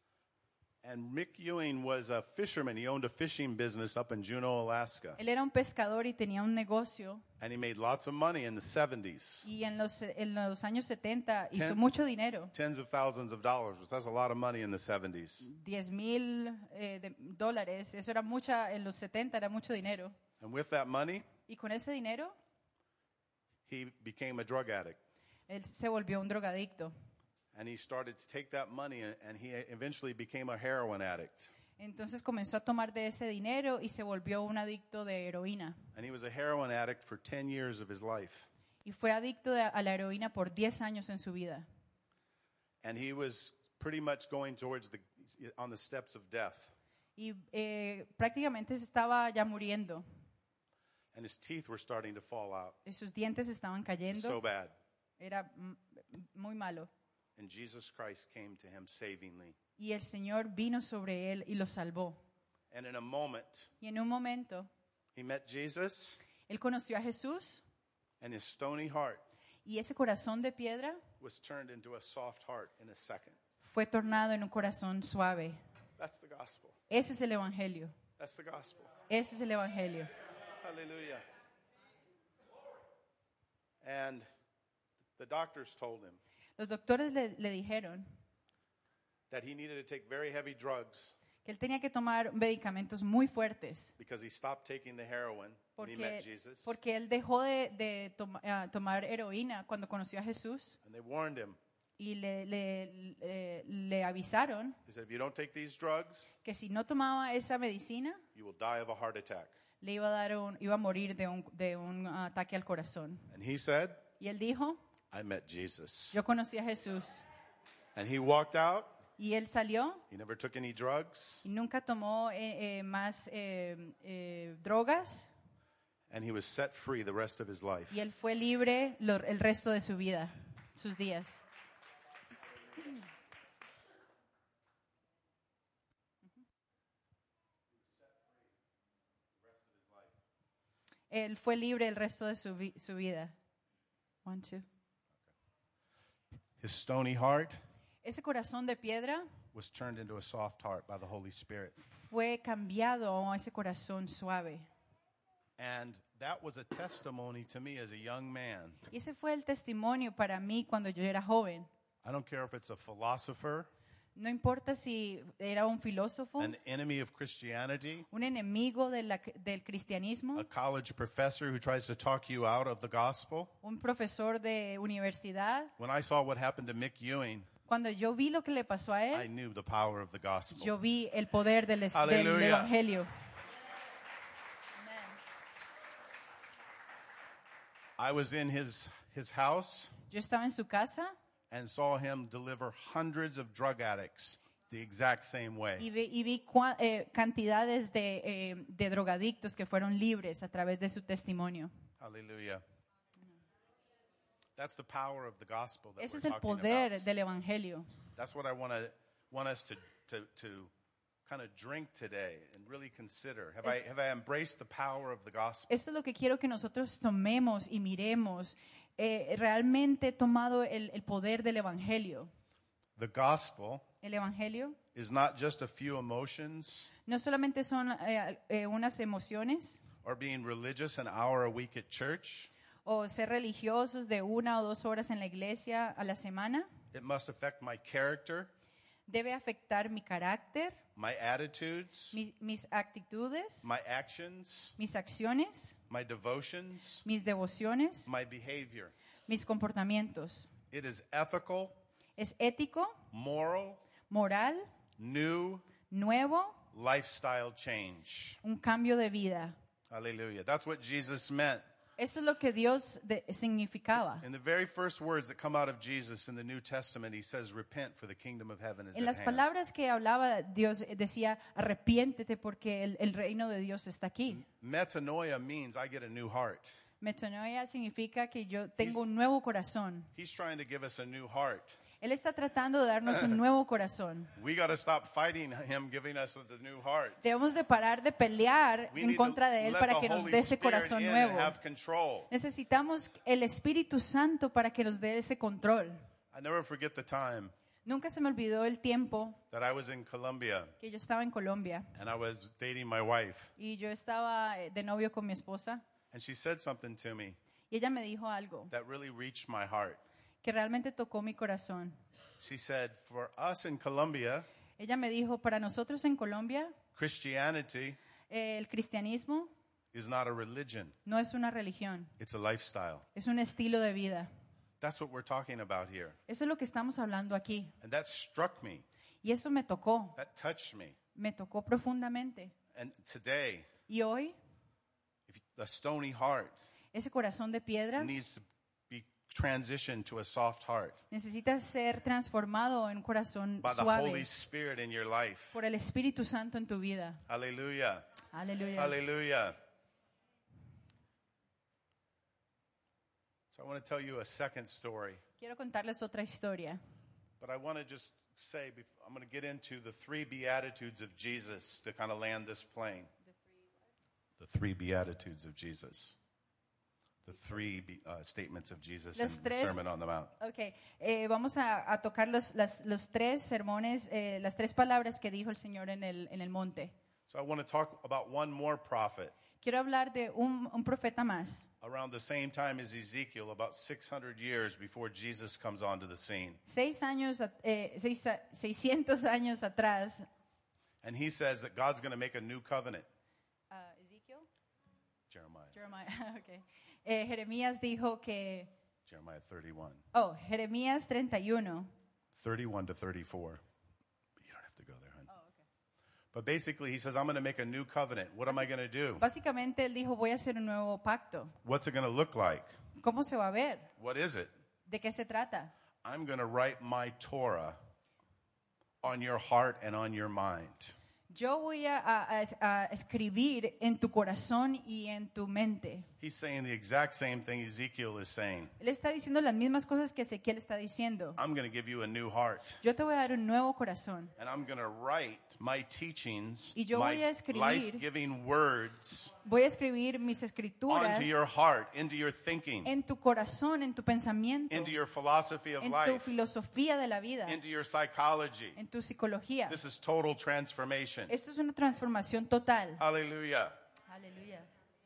And Mick Ewing was a fisherman. He owned a fishing business up in Juneau, Alaska. Él era un pescador y tenía un negocio And he made lots of money in the 70s. y en los, en los años 70 hizo Ten- mucho dinero, Tens of thousands of dollars, which that's a lot of money in the 70s. 10 mil eh, de- dólares, eso era mucha, en los 70 era mucho dinero. And with that money, Y con ese dinero he became a drug addict. él se volvió un drogadicto. And he started to take that money and and he eventually became a heroin addict. Entonces comenzó a tomar de ese dinero y se volvió un adicto de heroína. And he was a heroin addict for 10 years of his life. Y fue adicto de- a la heroína por 10 años en su vida. And he was pretty much going towards the, on the steps of death. Y eh, prácticamente se estaba ya muriendo. And his teeth were starting to fall out Y Sus dientes estaban cayendo. so bad. Era mm, muy malo. And Jesus Christ came to him savingly. Y el Señor vino sobre él y lo salvó. And in a moment, Y en un momento, he met Jesus, él conoció a Jesús and his stony heart y ese corazón de piedra was turned into a soft heart in a second. fue tornado en un corazón suave. That's the gospel. Ese es el Evangelio. That's the gospel. Ese es el Evangelio. Hallelujah. And the doctors told him Los doctores le, le dijeron that he needed to take very heavy drugs que él tenía que tomar medicamentos muy fuertes because he stopped taking the heroin when he met porque, Jesus. porque él dejó de, de toma- ah, tomar heroína cuando conoció a Jesús And they warned him. y le, le- le- le avisaron They said, if you don't take these drugs, que si no tomaba esa medicina you will die of a heart attack. le iba a dar un, iba a morir de un, de un ataque al corazón. And he said, Y él dijo, I met Jesus. yo conocí a Jesús. And he walked out. Y él salió He never took any drugs. y nunca tomó eh, eh, más eh, eh, drogas and he was set free the rest of his life. y él fue libre lo- el resto de su vida, sus días. Él fue libre el resto de su, vi- su vida. One, two. His stony heart Ese corazón de piedra was turned into a soft heart by the Holy Spirit. fue cambiado a ese corazón suave. And that was a testimony to me as a young man. Y ese fue el testimonio para mí cuando yo era joven. I don't care if it's a philosopher, No importa si era un filósofo, an enemy of Christianity, un enemigo de la- del cristianismo, a college professor who tries to talk you out of the gospel. un profesor de universidad. When I saw what happened to Mick Ewing, Cuando yo vi lo que le pasó a I él, knew the power of the Eh? yo gospel. vi el poder del, es- del Aleluya. evangelio. I was in his, his house Yo estaba en su casa and saw him deliver hundreds of drug addicts the exact same y way. vi, y vi cua- eh, cantidades de, eh, de drogadictos que fueron libres a través de su testimonio. Hallelujah. That's the power of the gospel that Ese we're es el talking poder about. del evangelio. That's what I want to want us to to to kind of drink today and really consider. Have I Es- have I embraced the power of the gospel? Esto es lo que quiero que nosotros tomemos y miremos. Eh, realmente he tomado el, el poder del Evangelio. The gospel El Evangelio is not just a few emotions No solamente son eh, eh, unas emociones or being religious an hour a week at church. o ser religiosos de una o dos horas en la iglesia a la semana. It must affect my character, Debe afectar mi carácter, my attitudes, mi- mis actitudes, my actions, mis acciones, my devotions, mis devociones, my behavior. mis comportamientos. It is ethical, Es ético, moral, moral, new nuevo, lifestyle change. un cambio de vida. Hallelujah. That's what Jesus meant. Eso es lo que Dios de- significaba. In the very first words that come out of Jesus in the New Testament, he says, Repent, for the kingdom of heaven is En at las hand. palabras que hablaba Dios eh, decía, arrepiéntete porque el, el reino de Dios está aquí. Metanoia means I get a new heart. Metanoia significa que yo tengo un nuevo corazón. He's trying to give us a new heart. Él está tratando de darnos un nuevo corazón. We got to stop fighting him giving us the new heart. Debemos de parar de pelear We en need contra to de Él let para the que nos Holy dé ese Spirit corazón in nuevo. And have control. Necesitamos el Espíritu Santo para que nos dé ese control. I never forget the time Nunca se me olvidó el tiempo that I was in Colombia que yo estaba en Colombia and I was dating my wife, y yo estaba eh, de novio con mi esposa and she said something to me y ella me dijo algo that really reached my heart. que realmente tocó mi corazón. She said, "For us in Colombia, Ella me dijo, para nosotros en Colombia, Christianity eh, el cristianismo is not a religion; no es una religión, it's a lifestyle. es un estilo de vida. That's what we're talking about here." Eso es lo que estamos hablando aquí. And that struck me. Y eso me tocó, That touched me. me tocó profundamente. And today, Y hoy, if you- a stony heart ese corazón de piedra needs to be transitioned to a soft heart necesita ser transformado en un corazón by the suave Holy Spirit in your life. por el Espíritu Santo en tu vida. Hallelujah. Aleluya. Hallelujah. So I want to tell you a second story, Quiero contarles otra historia. but I want to just say bef- I'm going to get into the three beatitudes of Jesus to kind of land this plane. The three beatitudes of Jesus. The three be- uh, statements of Jesus Las in the tres- Sermon on the Mount. Ok, eh, vamos a, a tocar los, las- los tres sermones, eh, las tres palabras que dijo el Señor en el, en el monte. So I want to talk about one more prophet Quiero hablar de un, un profeta más, around the same time as Ezekiel, about 600 years before Jesus comes onto the scene. seis años, at- eh, seis a- 600 años atrás. And he says that God's going to make a new covenant. ah, Ezequiel, Jeremiah. Jeremiah, ok. Eh, Jeremías dijo que, Jeremiah 31. oh, Jeremías 31, 31 to 34. You don't have to go there, Oh, hon. But basically, he says, I'm going to make a new covenant. What am I going to do? básicamente él dijo, voy a hacer un nuevo pacto. What's it going to look like? ¿Cómo se va a ver? What is it? ¿De qué se trata? I'm going to write my Torah on your heart and on your mind. Yo voy a, a- a- a escribir en tu corazón y en tu mente. He's saying the exact same thing Ezekiel is saying. Él está diciendo las mismas cosas que Ezequiel está diciendo. I'm going to give you a new heart. Yo te voy a dar un nuevo corazón. And I'm going to write my teachings, Y yo my voy a escribir- life-giving words Voy a escribir mis escrituras onto your heart, into your thinking, en tu corazón, en tu pensamiento, into your philosophy of en tu life, filosofía de la vida, into your psychology. en tu psicología. This is total transformation. Esto es una transformación total. Ah. Hallelujah. Aleluya.